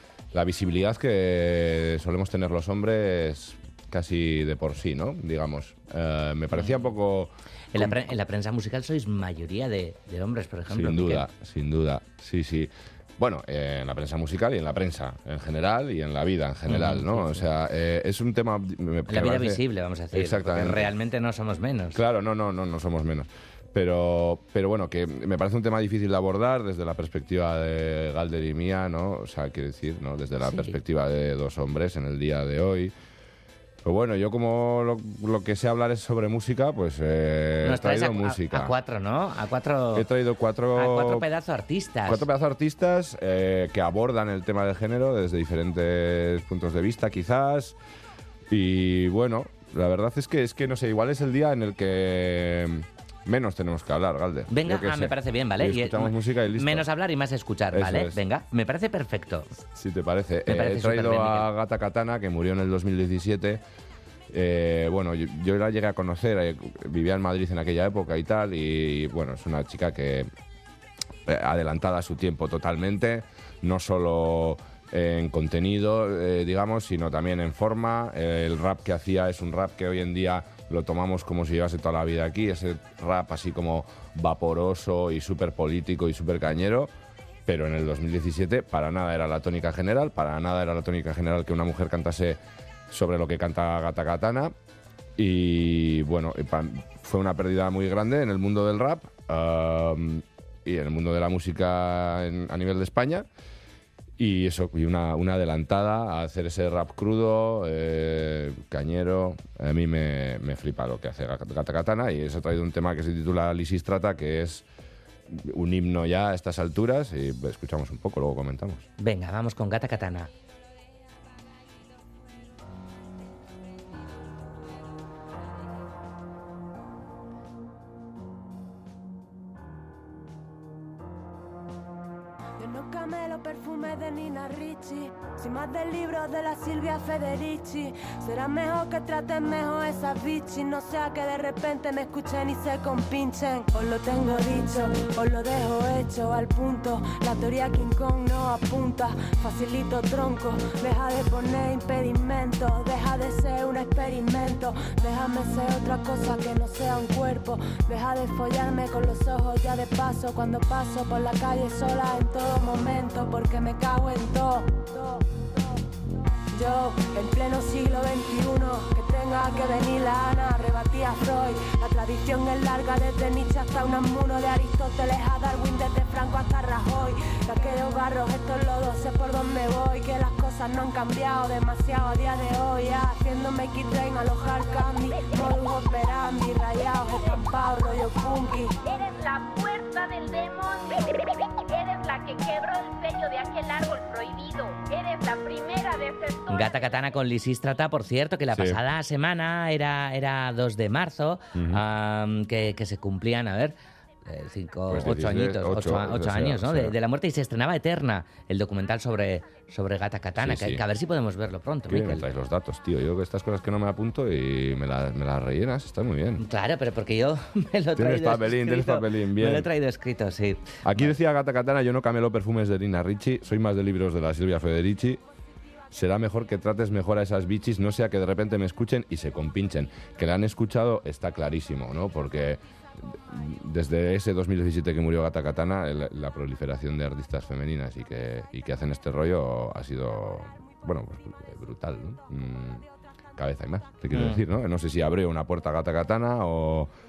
la visibilidad que solemos tener los hombres casi de por sí, ¿no? Digamos. Eh, me parecía un poco... En la, pre- en la prensa musical sois mayoría de, de hombres, por ejemplo. Sin Miquel. duda, sin duda. Sí, sí. Bueno, eh, en la prensa musical y en la prensa en general y en la vida en general, ¿no? O sea, eh, es un tema... me- La vida parece- visible, vamos a decir. Exactamente. Realmente no somos menos. Claro, no, no, no, no somos menos. Pero, pero bueno, que me parece un tema difícil de abordar desde la perspectiva de Galder y mía, ¿no? O sea, quiero decir, ¿no? Desde la Sí. perspectiva de dos hombres en el día de hoy. Pero bueno, yo como lo, lo que sé hablar es sobre música, pues eh, he Nos traído a, música. a cuatro, ¿no? A cuatro, He traído cuatro, a cuatro pedazos artistas. Cuatro pedazos artistas eh, que abordan el tema del género desde diferentes puntos de vista, quizás. Y bueno, la verdad es que es que no sé, igual es el día en el que menos tenemos que hablar, Galder. Venga, ah, me parece bien, ¿vale? Y Y, escuchamos música y listo. Menos hablar y más escuchar, Eso ¿vale? es. Venga, me parece perfecto. Si te parece. Me Eh, parece he traído a Gata Katana, que murió en el 2017. Eh, bueno, yo, yo la llegué a conocer, eh, vivía en Madrid en aquella época y tal, y bueno, es una chica que eh, adelantada a su tiempo totalmente, no solo en contenido, eh, digamos, sino también en forma. Eh, el rap que hacía es un rap que hoy en día lo tomamos como si llevase toda la vida aquí, ese rap así como vaporoso y súper político y súper cañero. Pero en el 2017 para nada era la tónica general, para nada era la tónica general que una mujer cantase sobre lo que canta Gata Katana. Y bueno, fue una pérdida muy grande en el mundo del rap y en el mundo de la música a nivel de España. Y eso, y una, una adelantada a hacer ese rap crudo, eh, cañero. A mí me, me flipa lo que hace Gata Katana y eso ha traído un tema que se titula Lisistrata, que es un himno ya a estas alturas y escuchamos un poco, luego comentamos. Venga, vamos con Gata Katana. Silvia Federici. Será mejor que traten mejor esas bichis, no sea que de repente me escuchen y se compinchen. Os lo tengo dicho, os lo dejo hecho al punto. La teoría King Kong no apunta, facilito tronco. Deja de poner impedimentos, deja de ser un experimento. Déjame ser otra cosa que no sea un cuerpo. Deja de follarme con los ojos ya de paso cuando paso por la calle sola en todo momento porque me cago en todo. Yo, en pleno siglo XXI, que tenga que venir la Ana, rebatí a Freud. La tradición es larga desde Nietzsche hasta Unamuno, de Aristóteles a Darwin, desde Franco hasta Rajoy. De aquellos barros, estos lodos, sé por dónde voy, que las cosas no han cambiado demasiado a día de hoy. ya. Haciéndome X-Train, alojar candy, modus operandi, rayados, estampados, rollo funky. Eres la puerta del demonio. Que quebró el sello de aquel árbol prohibido. Eres la primera desertora. Gata Katana con Lisístrata, por cierto, que la Sí. pasada semana era, era 2 de marzo, am, que, que se cumplían, a ver, 5, Pues 8 16, añitos, ocho, 8, o sea, años, ¿no? sea. De, de la muerte y se estrenaba Eterna, el documental sobre, sobre Gata Katana, Sí, que, sí. que a ver si podemos verlo pronto, Qué me traes los datos, tío. Yo que estas cosas que no me apunto y me, la- me las rellenas, está muy bien. Claro, pero porque yo me lo he Tienes traído papelín, tienes papelín, Me bien. lo he traído escrito, sí. Aquí decía Gata Katana, yo no camelo perfumes de Nina Ricci, soy más de libros de la Silvia Federici. Será mejor que trates mejor a esas bichis, no sea que de repente me escuchen y se compinchen. Que la han escuchado está clarísimo, ¿no? Porque desde ese 2017 que murió Gata Katana, el- la proliferación de artistas femeninas y que, y que hacen este rollo ha sido, bueno, pues, brutal, ¿no? Mm, cada vez hay más, te quiero Mm. decir, ¿no? No sé si abrió una puerta a Gata Katana o...